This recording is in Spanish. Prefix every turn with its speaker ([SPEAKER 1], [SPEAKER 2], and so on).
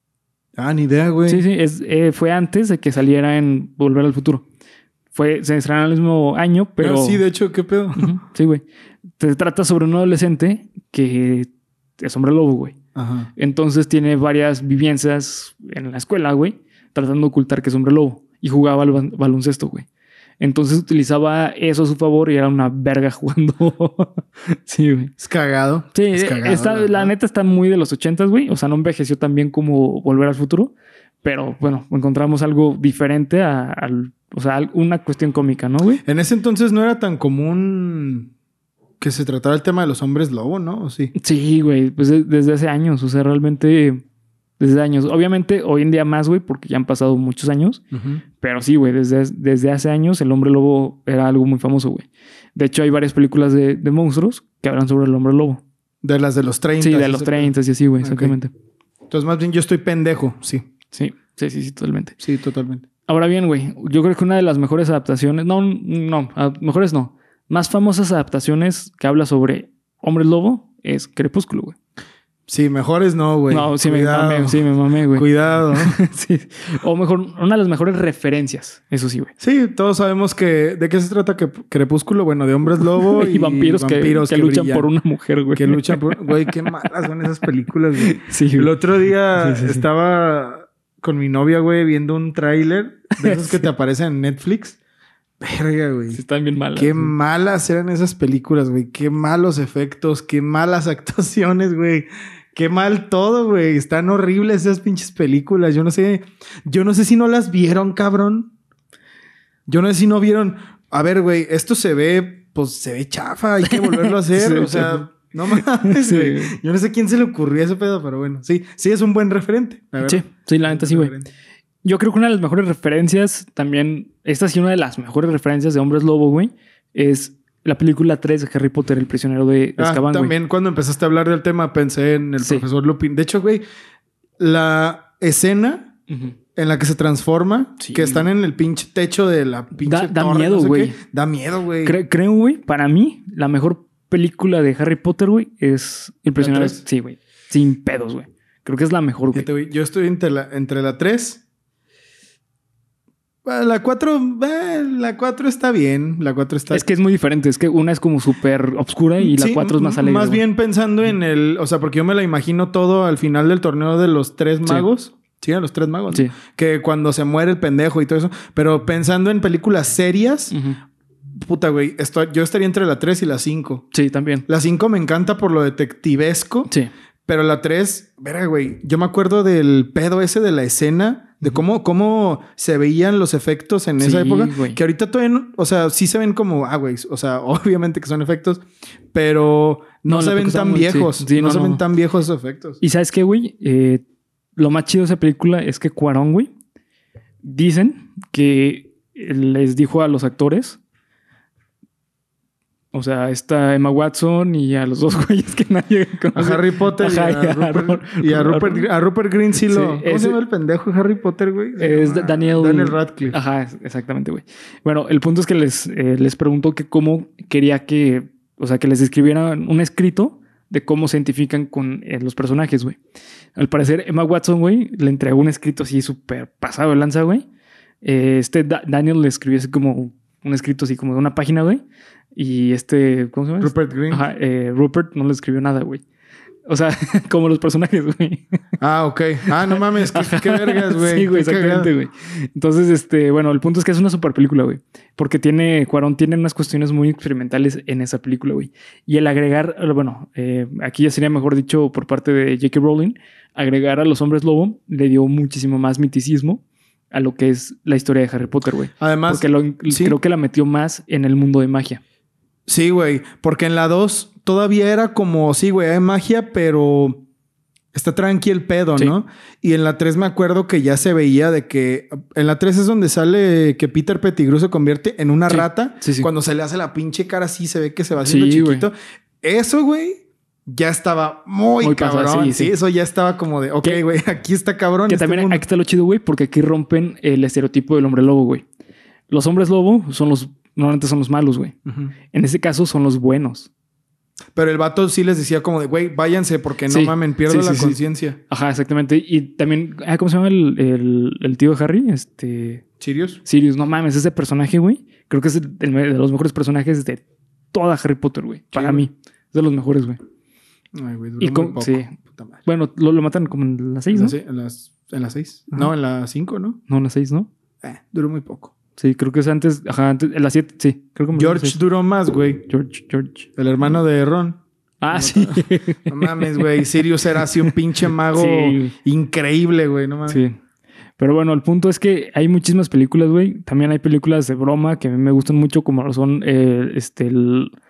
[SPEAKER 1] Ah, ni idea, güey.
[SPEAKER 2] Sí, sí, es, eh, fue antes de que saliera en Volver al Futuro. Fue, se estrenaron el mismo año, pero...
[SPEAKER 1] pero... Ah, sí, de hecho, ¿qué pedo?
[SPEAKER 2] Ujú, sí, güey. Se trata sobre un adolescente que es hombre lobo, güey.
[SPEAKER 1] Ajá.
[SPEAKER 2] Entonces tiene varias vivencias en la escuela, güey, tratando de ocultar que es hombre lobo. Y jugaba al ban- baloncesto, güey. Entonces utilizaba eso a su favor y era una verga jugando. sí, güey.
[SPEAKER 1] Es cagado.
[SPEAKER 2] Sí, eh,
[SPEAKER 1] es cagado,
[SPEAKER 2] está- la,
[SPEAKER 1] verdad.
[SPEAKER 2] neta está muy de los ochentas, güey. O sea, no envejeció tan bien como Volver al Futuro. Pero bueno, encontramos algo diferente a, al- o sea, al- una cuestión cómica, ¿no, güey?
[SPEAKER 1] En ese entonces no era tan común que se tratara el tema de los hombres lobo, ¿no? ¿O sí?
[SPEAKER 2] Sí, güey. Pues de- desde hace años. O sea, realmente desde años. Obviamente hoy en día más, güey, porque ya han pasado muchos años. Pero sí, güey, desde, desde hace años el hombre lobo era algo muy famoso, güey. De hecho, hay varias películas de, de monstruos que hablan sobre el hombre lobo.
[SPEAKER 1] De las de los 30.
[SPEAKER 2] Sí, de
[SPEAKER 1] ese
[SPEAKER 2] los
[SPEAKER 1] pedo.
[SPEAKER 2] 30 y así, güey,
[SPEAKER 1] Ok.
[SPEAKER 2] exactamente.
[SPEAKER 1] Entonces, más bien yo estoy pendejo. Sí,
[SPEAKER 2] Sí, sí, sí, sí, totalmente.
[SPEAKER 1] sí, totalmente.
[SPEAKER 2] Ahora bien, güey, yo creo que una de las mejores adaptaciones, no, no, a- mejores no, más famosas adaptaciones que habla sobre hombres lobo es Crepúsculo, güey.
[SPEAKER 1] Sí, mejores no, güey.
[SPEAKER 2] No, sí
[SPEAKER 1] Cuidado.
[SPEAKER 2] me mamé, sí me mamé, güey.
[SPEAKER 1] Cuidado.
[SPEAKER 2] Sí. O mejor, una de las mejores referencias, eso sí, güey.
[SPEAKER 1] Sí, todos sabemos que de qué se trata que Crepúsculo, bueno, de hombres lobo
[SPEAKER 2] Y, vampiros, que- que, luchan
[SPEAKER 1] brillan.
[SPEAKER 2] por una mujer, güey.
[SPEAKER 1] que luchan por, güey, qué malas son esas películas, güey.
[SPEAKER 2] Sí,
[SPEAKER 1] El
[SPEAKER 2] güey.
[SPEAKER 1] otro día
[SPEAKER 2] Sí, sí, sí.
[SPEAKER 1] estaba con mi novia, güey, viendo un tráiler de esos que te aparecen en Netflix. Verga, güey.
[SPEAKER 2] Sí, están bien malas.
[SPEAKER 1] Qué
[SPEAKER 2] güey.
[SPEAKER 1] malas eran esas películas, güey. Qué malos efectos, qué malas actuaciones, güey. Qué mal todo, güey. Están horribles esas pinches películas. Yo no sé, yo no sé si no las vieron, cabrón. Yo no sé si no vieron. A ver, güey, esto se ve, pues se ve chafa, hay que volverlo a hacer.
[SPEAKER 2] Sí,
[SPEAKER 1] o sea, no mames,
[SPEAKER 2] Sí,
[SPEAKER 1] güey.
[SPEAKER 2] güey.
[SPEAKER 1] Yo no sé quién se le ocurrió ese pedo, pero bueno, sí, sí es un buen referente. la verdad.
[SPEAKER 2] Sí, sí, la neta sí, güey.
[SPEAKER 1] Referente.
[SPEAKER 2] Yo creo que una de las mejores referencias también, esta sí una de las mejores referencias de Hombres Lobo, güey, es la película 3 de Harry Potter, El prisionero de, de
[SPEAKER 1] Ah,
[SPEAKER 2] Azkaban, güey.
[SPEAKER 1] también cuando empezaste a hablar del tema pensé en el
[SPEAKER 2] Sí.
[SPEAKER 1] profesor Lupin. De hecho, güey, la escena
[SPEAKER 2] Ujú.
[SPEAKER 1] en la que se transforma,
[SPEAKER 2] Sí,
[SPEAKER 1] que están en el pinche techo de la pinche
[SPEAKER 2] Da- da
[SPEAKER 1] torre,
[SPEAKER 2] miedo,
[SPEAKER 1] no sé
[SPEAKER 2] güey.
[SPEAKER 1] qué. Da miedo, güey.
[SPEAKER 2] Cre- creo, güey, para mí, la mejor película de Harry Potter, güey, es El prisionero.
[SPEAKER 1] tres?
[SPEAKER 2] Sí, güey. Sin pedos, güey. Creo que es la mejor, güey.
[SPEAKER 1] Fíjate, güey, Yo estoy entre la, entre la 3 La 4, la 4 está bien. La 4 está
[SPEAKER 2] Es que es muy diferente. Es que una es como súper obscura y la
[SPEAKER 1] Sí,
[SPEAKER 2] cuatro es más alegre.
[SPEAKER 1] Más
[SPEAKER 2] güey.
[SPEAKER 1] bien pensando en el. O sea, porque yo me la imagino todo al final del torneo de los tres magos. Sí, a los tres magos. ¿no?
[SPEAKER 2] Sí.
[SPEAKER 1] Que cuando se muere el pendejo y todo eso. Pero pensando en películas serias,
[SPEAKER 2] Ujú.
[SPEAKER 1] puta, güey, esto- yo estaría entre la 3 y la 5.
[SPEAKER 2] Sí, también.
[SPEAKER 1] La 5 me encanta por lo detectivesco.
[SPEAKER 2] Sí.
[SPEAKER 1] Pero la 3, verga, güey. Yo me acuerdo del pedo ese de la escena, de cómo, cómo se veían los efectos en esa
[SPEAKER 2] Sí,
[SPEAKER 1] época.
[SPEAKER 2] güey.
[SPEAKER 1] Que ahorita todavía, no- o sea, sí se ven como, ah, güey. O sea, obviamente que son efectos, pero no,
[SPEAKER 2] No, en la
[SPEAKER 1] se ven
[SPEAKER 2] época
[SPEAKER 1] tan
[SPEAKER 2] estaban muy-
[SPEAKER 1] viejos.
[SPEAKER 2] sí, sí,
[SPEAKER 1] no,
[SPEAKER 2] no,
[SPEAKER 1] se ven
[SPEAKER 2] no.
[SPEAKER 1] tan viejos esos efectos.
[SPEAKER 2] Y sabes qué, güey? Eh, lo más chido de esa película es que Cuarón, güey, dicen que les dijo a los actores, o sea, está Emma Watson y a los dos güeyes que nadie
[SPEAKER 1] A
[SPEAKER 2] conoce.
[SPEAKER 1] Harry Potter
[SPEAKER 2] Ajá,
[SPEAKER 1] y, a Rupert, y a Rupert, a Rupert Green sí lo.
[SPEAKER 2] Sí,
[SPEAKER 1] ¿Cómo se
[SPEAKER 2] ese-
[SPEAKER 1] llama el pendejo de Harry Potter, güey? Se
[SPEAKER 2] Es
[SPEAKER 1] llama
[SPEAKER 2] Daniel-
[SPEAKER 1] Daniel Radcliffe.
[SPEAKER 2] Ajá, es- exactamente, güey. Bueno, el punto es que les, eh, les preguntó que cómo quería que, o sea, que les escribieran un escrito de cómo se identifican con eh, los personajes, güey. Al parecer, Emma Watson, güey, le entregó un escrito así súper pasado de lanza, güey. Eh, este Da- Daniel le escribió así como un escrito así como de una página, güey. Y este, ¿cómo se llama?
[SPEAKER 1] Rupert Green.
[SPEAKER 2] Ajá, eh, Rupert no le escribió nada, güey. O sea, como los personajes, güey.
[SPEAKER 1] Ah, ok. Ah, no mames. Qué, qué vergas, güey.
[SPEAKER 2] Sí, güey,
[SPEAKER 1] Qué cagado.
[SPEAKER 2] exactamente, güey. Entonces, este, bueno, el punto es que es una super película, güey. Porque tiene, Cuarón tiene unas cuestiones muy experimentales en esa película, güey. Y el agregar, eh, bueno, eh, aquí ya sería mejor dicho por parte de J.K. Rowling, agregar a los hombres lobo le dio muchísimo más miticismo a lo que es la historia de Harry Potter, güey.
[SPEAKER 1] Además,
[SPEAKER 2] Porque lo-
[SPEAKER 1] sí.
[SPEAKER 2] creo que la metió más en el mundo de magia.
[SPEAKER 1] Sí, güey. Porque en la 2 todavía era como, sí, güey, hay magia, pero está tranqui el pedo,
[SPEAKER 2] Sí.
[SPEAKER 1] ¿no? Y en la 3 me acuerdo que ya se veía de que. En la 3 es donde sale que Peter Pettigrew se convierte en una
[SPEAKER 2] Sí.
[SPEAKER 1] rata.
[SPEAKER 2] Sí, sí.
[SPEAKER 1] Cuando se le hace la pinche cara así, se ve que se va haciendo
[SPEAKER 2] Sí, güey.
[SPEAKER 1] chiquito. Eso, güey. Ya estaba muy,
[SPEAKER 2] Muy
[SPEAKER 1] cabrón.
[SPEAKER 2] pasado, sí,
[SPEAKER 1] sí,
[SPEAKER 2] sí.
[SPEAKER 1] eso ya estaba como de, ok,
[SPEAKER 2] Que-
[SPEAKER 1] güey, aquí está cabrón.
[SPEAKER 2] Que
[SPEAKER 1] este
[SPEAKER 2] también
[SPEAKER 1] mundo.
[SPEAKER 2] aquí está lo chido, güey, porque aquí rompen el estereotipo del hombre lobo, güey. Los hombres lobo son los, normalmente son los malos, güey.
[SPEAKER 1] Ujú.
[SPEAKER 2] En este caso son los buenos.
[SPEAKER 1] Pero el vato sí les decía como de, güey, váyanse porque no
[SPEAKER 2] Sí.
[SPEAKER 1] mamen, pierdo
[SPEAKER 2] Sí,
[SPEAKER 1] la
[SPEAKER 2] sí, sí.
[SPEAKER 1] conciencia.
[SPEAKER 2] Ajá, exactamente. Y también, ah, ¿cómo se llama el, el- el tío de Harry? Este.
[SPEAKER 1] ¿Sirius?
[SPEAKER 2] Sirius, no mames, ese personaje, güey. Creo que es el- el me- de los mejores personajes de toda Harry Potter, güey. Para
[SPEAKER 1] güey.
[SPEAKER 2] mí. Es de los mejores, güey.
[SPEAKER 1] Ay, güey, duró
[SPEAKER 2] Y
[SPEAKER 1] muy
[SPEAKER 2] con-
[SPEAKER 1] poco.
[SPEAKER 2] sí.
[SPEAKER 1] Puta madre.
[SPEAKER 2] Bueno, lo, lo matan como en las seis, ¿no?
[SPEAKER 1] En la se- En las, en las seis.
[SPEAKER 2] Ajá.
[SPEAKER 1] No, en las cinco, ¿no?
[SPEAKER 2] No, en las seis, ¿no?
[SPEAKER 1] Eh, duró muy poco.
[SPEAKER 2] Sí, creo que es antes. Ajá, antes. En las siete, sí. Creo que como en las
[SPEAKER 1] George
[SPEAKER 2] seis.
[SPEAKER 1] duró más, güey.
[SPEAKER 2] George, George.
[SPEAKER 1] El hermano de Ron.
[SPEAKER 2] Ah, sí.
[SPEAKER 1] No mames, güey. Sirius era así un pinche mago
[SPEAKER 2] Sí.
[SPEAKER 1] increíble, güey. No mames.
[SPEAKER 2] Sí. Pero bueno, el punto es que hay muchísimas películas, güey. También hay películas de broma que a mí me gustan mucho, como lo son eh, este, el